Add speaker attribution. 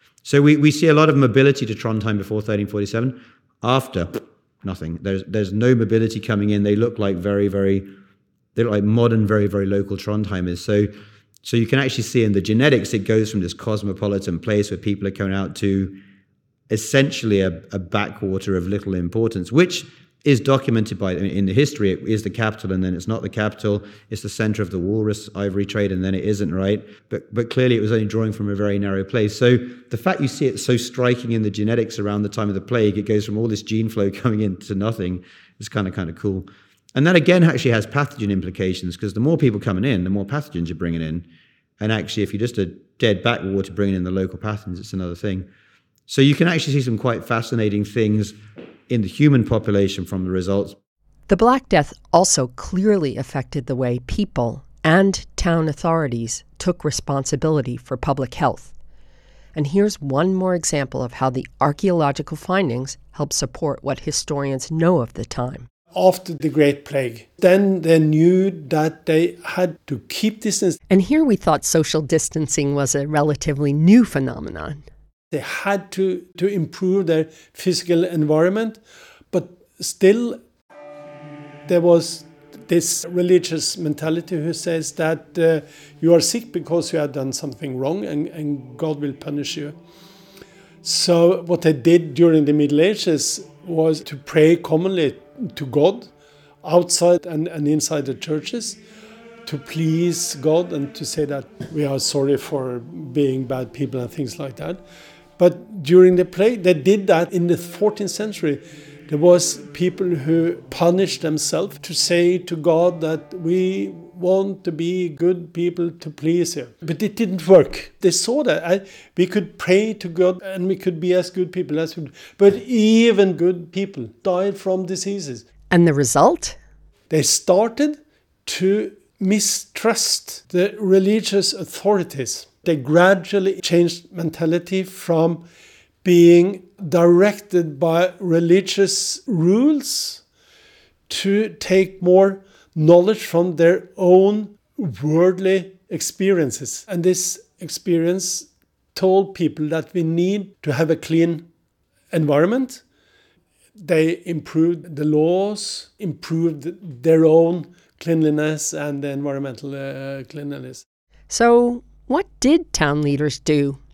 Speaker 1: So we, we see a lot of mobility to Trondheim before 1347. After, nothing. There's there's no mobility coming in. They look like very, very, they look like modern, very, very local Trondheimers. So so you can actually see in the genetics, it goes from this cosmopolitan place where people are coming out to essentially a, a backwater of little importance, which is documented by in the history. It is the capital, and then it's not the capital. It's the center of the walrus ivory trade, and then it isn't right. But but clearly, it was only drawing from a very narrow place. So the fact you see it so striking in the genetics around the time of the plague, it goes from all this gene flow coming in to nothing. Is kind of kind of cool. And that again actually has pathogen implications because the more people coming in, the more pathogens you're bringing in. And actually, if you're just a dead backwater bringing in the local pathogens, it's another thing. So you can actually see some quite fascinating things in the human population from the results.
Speaker 2: The Black Death also clearly affected the way people and town authorities took responsibility for public health. And here's one more example of how the archaeological findings help support what historians know of the time.
Speaker 3: After the Great Plague, then they knew that they had to keep distance.
Speaker 2: And here we thought social distancing was a relatively new phenomenon.
Speaker 3: They had to, to improve their physical environment, but still there was this religious mentality who says that uh, you are sick because you have done something wrong and, and God will punish you. So, what they did during the Middle Ages was to pray commonly to God outside and, and inside the churches to please God and to say that we are sorry for being bad people and things like that. But during the plague, they did that in the 14th century. There was people who punished themselves to say to God that we want to be good people to please Him. But it didn't work. They saw that I, we could pray to God and we could be as good people as we. But even good people died from diseases.
Speaker 2: And the result?
Speaker 3: They started to mistrust the religious authorities. They gradually changed mentality from being directed by religious rules to take more knowledge from their own worldly experiences. And this experience told people that we need to have a clean environment. They improved the laws, improved their own cleanliness and the environmental uh, cleanliness.
Speaker 2: So, what did town leaders do?